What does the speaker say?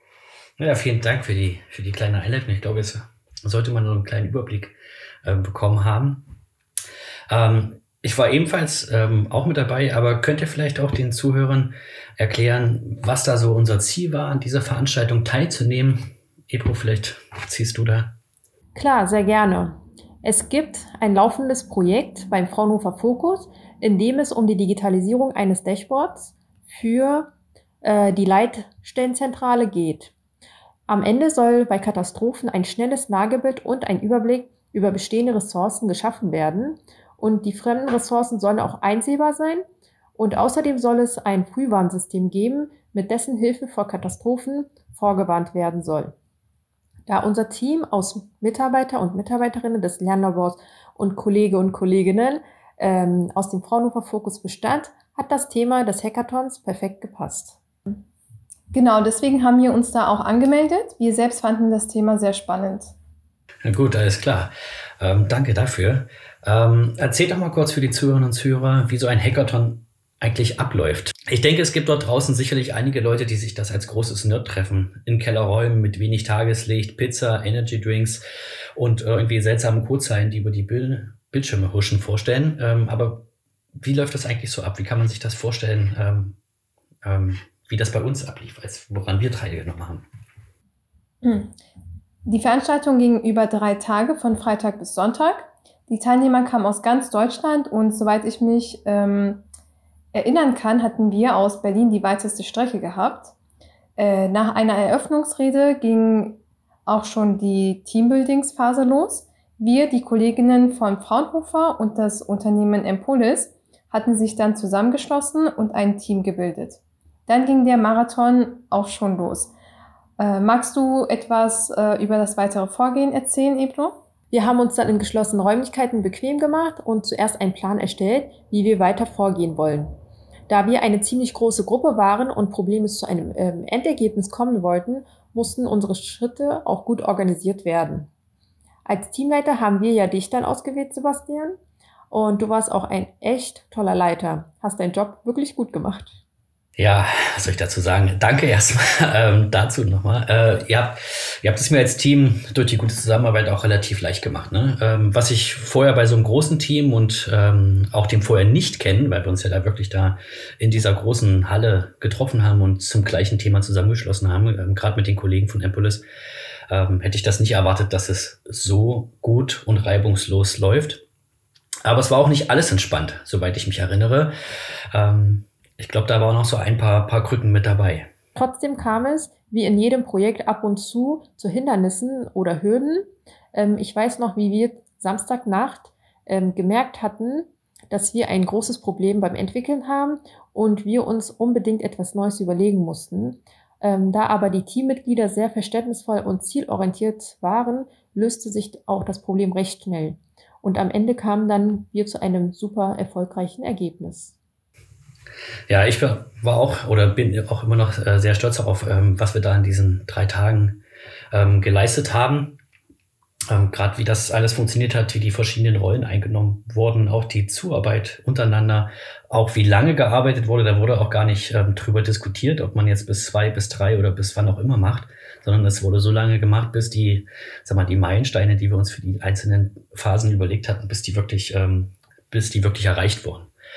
Ja, vielen Dank für die, für die kleine Einleitung. Ich glaube, jetzt sollte man so einen kleinen Überblick äh, bekommen haben. Ähm, ich war ebenfalls ähm, auch mit dabei, aber könnt ihr vielleicht auch den Zuhörern erklären, was da so unser Ziel war, an dieser Veranstaltung teilzunehmen? Ebro, vielleicht ziehst du da. Klar, sehr gerne. Es gibt ein laufendes Projekt beim Fraunhofer Fokus, in dem es um die Digitalisierung eines Dashboards für äh, die Leitstellenzentrale geht. Am Ende soll bei Katastrophen ein schnelles Lagebild und ein Überblick über bestehende Ressourcen geschaffen werden und die fremden Ressourcen sollen auch einsehbar sein. Und außerdem soll es ein Frühwarnsystem geben, mit dessen Hilfe vor Katastrophen vorgewarnt werden soll. Da unser Team aus Mitarbeiter und Mitarbeiterinnen des Lernlabors und Kollege und Kolleginnen ähm, aus dem Fraunhofer Fokus bestand, hat das Thema des Hackathons perfekt gepasst. Genau, deswegen haben wir uns da auch angemeldet. Wir selbst fanden das Thema sehr spannend. Na gut, alles klar. Ähm, danke dafür. Ähm, erzählt doch mal kurz für die Zuhörerinnen und Zuhörer, wie so ein Hackathon eigentlich abläuft. Ich denke, es gibt dort draußen sicherlich einige Leute, die sich das als großes Nerd-Treffen in Kellerräumen mit wenig Tageslicht, Pizza, Energy Drinks und irgendwie seltsamen Codezeilen, die über die Bild Bildschirme huschen, vorstellen. Ähm, aber wie läuft das eigentlich so ab? Wie kann man sich das vorstellen, ähm, ähm, wie das bei uns ablief, als woran wir teilgenommen haben? Die Veranstaltung ging über drei Tage von Freitag bis Sonntag. Die Teilnehmer kamen aus ganz Deutschland und soweit ich mich ähm, erinnern kann, hatten wir aus Berlin die weiteste Strecke gehabt. Äh, nach einer Eröffnungsrede ging auch schon die Teambuildingsphase los. Wir, die Kolleginnen von Fraunhofer und das Unternehmen Empolis, hatten sich dann zusammengeschlossen und ein Team gebildet. Dann ging der Marathon auch schon los. Äh, magst du etwas äh, über das weitere Vorgehen erzählen, Ebro? Wir haben uns dann in geschlossenen Räumlichkeiten bequem gemacht und zuerst einen Plan erstellt, wie wir weiter vorgehen wollen. Da wir eine ziemlich große Gruppe waren und problemlos zu einem ähm, Endergebnis kommen wollten, mussten unsere Schritte auch gut organisiert werden. Als Teamleiter haben wir ja dich dann ausgewählt, Sebastian. Und du warst auch ein echt toller Leiter. Hast deinen Job wirklich gut gemacht. Ja, was soll ich dazu sagen? Danke erstmal ähm, dazu nochmal. Äh, ihr, habt, ihr habt es mir als Team durch die gute Zusammenarbeit auch relativ leicht gemacht. Ne? Ähm, was ich vorher bei so einem großen Team und ähm, auch dem vorher nicht kennen, weil wir uns ja da wirklich da in dieser großen Halle getroffen haben und zum gleichen Thema zusammengeschlossen haben, ähm, gerade mit den Kollegen von Empolis, ähm, hätte ich das nicht erwartet, dass es so gut und reibungslos läuft. Aber es war auch nicht alles entspannt, soweit ich mich erinnere. Ähm, ich glaube, da waren noch so ein paar, paar Krücken mit dabei. Trotzdem kam es, wie in jedem Projekt, ab und zu zu Hindernissen oder Hürden. Ähm, ich weiß noch, wie wir Samstagnacht ähm, gemerkt hatten, dass wir ein großes Problem beim Entwickeln haben und wir uns unbedingt etwas Neues überlegen mussten. Ähm, da aber die Teammitglieder sehr verständnisvoll und zielorientiert waren, löste sich auch das Problem recht schnell. Und am Ende kamen dann wir zu einem super erfolgreichen Ergebnis. Ja, ich war auch oder bin auch immer noch äh, sehr stolz darauf, ähm, was wir da in diesen drei Tagen ähm, geleistet haben. Ähm, Gerade wie das alles funktioniert hat, wie die verschiedenen Rollen eingenommen wurden, auch die Zuarbeit untereinander, auch wie lange gearbeitet wurde. Da wurde auch gar nicht drüber diskutiert, ob man jetzt bis zwei, bis drei oder bis wann auch immer macht, sondern es wurde so lange gemacht, bis die, sag mal, die Meilensteine, die wir uns für die einzelnen Phasen überlegt hatten, bis die wirklich, bis die wirklich erreicht wurden.